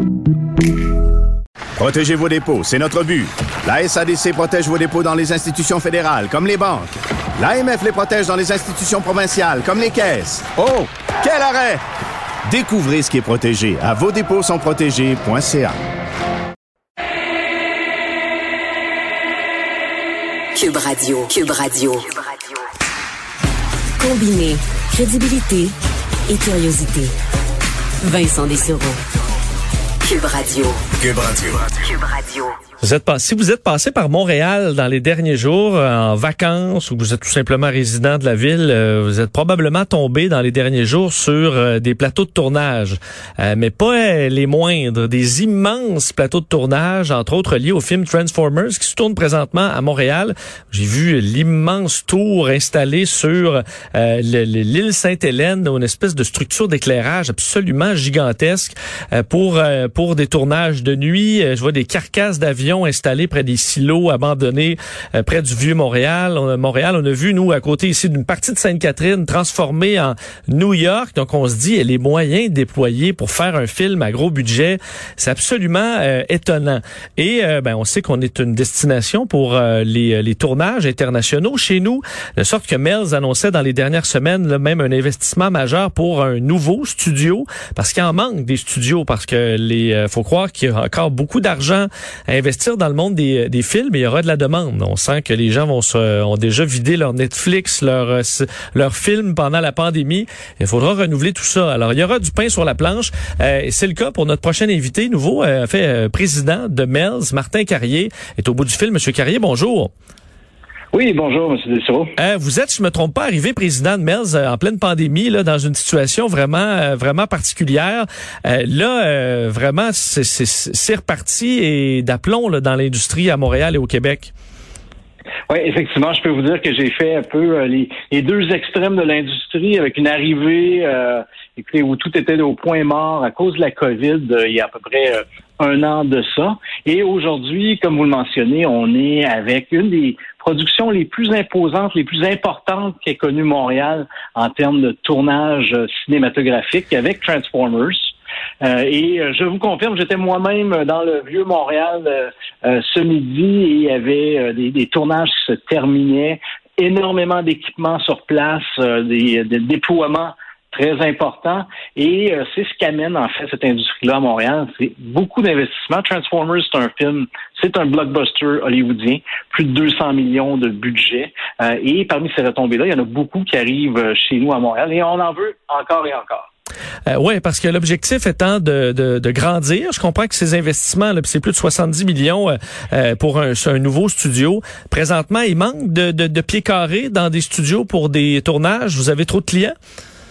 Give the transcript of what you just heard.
Protégez vos dépôts, c'est notre but. La SADC protège vos dépôts dans les institutions fédérales, comme les banques. L'AMF les protège dans les institutions provinciales, comme les caisses. Oh, quel arrêt! Découvrez ce qui est protégé à vos dépôts sont protégés.ca. Cube Radio. Cube Radio. Combiner crédibilité et curiosité. Vincent Dessereau. Cube Radio. Cube Radio. Cube Radio. Vous êtes pas, si vous êtes passé par Montréal dans les derniers jours euh, en vacances ou que vous êtes tout simplement résident de la ville, euh, vous êtes probablement tombé dans les derniers jours sur euh, des plateaux de tournage, mais pas les moindres, des immenses plateaux de tournage, entre autres liés au film Transformers qui se tourne présentement à Montréal. J'ai vu l'immense tour installé sur l'île Sainte-Hélène, une espèce de structure d'éclairage absolument gigantesque pour pour des tournages de nuit. Je vois des carcasses d'avions installés près des silos abandonnés euh, près du vieux Montréal. On Montréal, on a vu nous à côté ici d'une partie de Sainte-Catherine transformée en New York. Donc on se dit les moyens déployés pour faire un film à gros budget, c'est absolument euh, étonnant. Et euh, ben on sait qu'on est une destination pour les, les, tournages internationaux chez nous, de sorte que Mel's annonçait dans les dernières semaines là, même un investissement majeur pour un nouveau studio parce qu'il en manque des studios parce que les faut croire qu'il y a encore beaucoup d'argent à investir dans le monde des, des films, il y aura de la demande. On sent que les gens vont se, ont déjà vidé leur Netflix, leur, euh, leur film pendant la pandémie. Il faudra renouveler tout ça. Alors, il y aura du pain sur la planche. Euh, et c'est le cas pour notre prochain invité, nouveau euh, fait président de Mel's, Martin Carrier, est au bout du fil. Monsieur Carrier, bonjour. Oui, bonjour, M. Dessereau. Euh, vous êtes, je me trompe pas, arrivé président de MERS euh, en pleine pandémie, là, dans une situation vraiment, euh, vraiment particulière. Euh, là, vraiment, c'est reparti et d'aplomb dans l'industrie à Montréal et au Québec. Oui, effectivement, je peux vous dire que j'ai fait un peu les, les, deux extrêmes de l'industrie avec une arrivée écoutez, où tout était au point mort à cause de la COVID il y a à peu près un an de ça. Et aujourd'hui, comme vous le mentionnez, on est avec une des productions les plus imposantes, les plus importantes qu'ait connu Montréal en termes de tournage cinématographique avec Transformers. Euh, et euh, je vous confirme, j'étais moi-même dans le vieux Montréal euh, ce midi et il y avait des, des, tournages qui se terminaient, énormément d'équipements sur place, des, des déploiements très important. Et euh, c'est ce qu'amène en fait cette industrie-là à Montréal. C'est beaucoup d'investissements. Transformers, c'est un film, c'est un blockbuster hollywoodien, plus de 200 millions de budget. Euh, et parmi ces retombées-là, il y en a beaucoup qui arrivent euh, chez nous à Montréal et on en veut encore et encore. Euh, oui, parce que l'objectif étant de, de, de, grandir, je comprends que ces investissements, c'est plus de 70 millions euh, pour un, un, nouveau studio. Présentement, il manque de, de, de pieds carrés dans des studios pour des tournages. Vous avez trop de clients?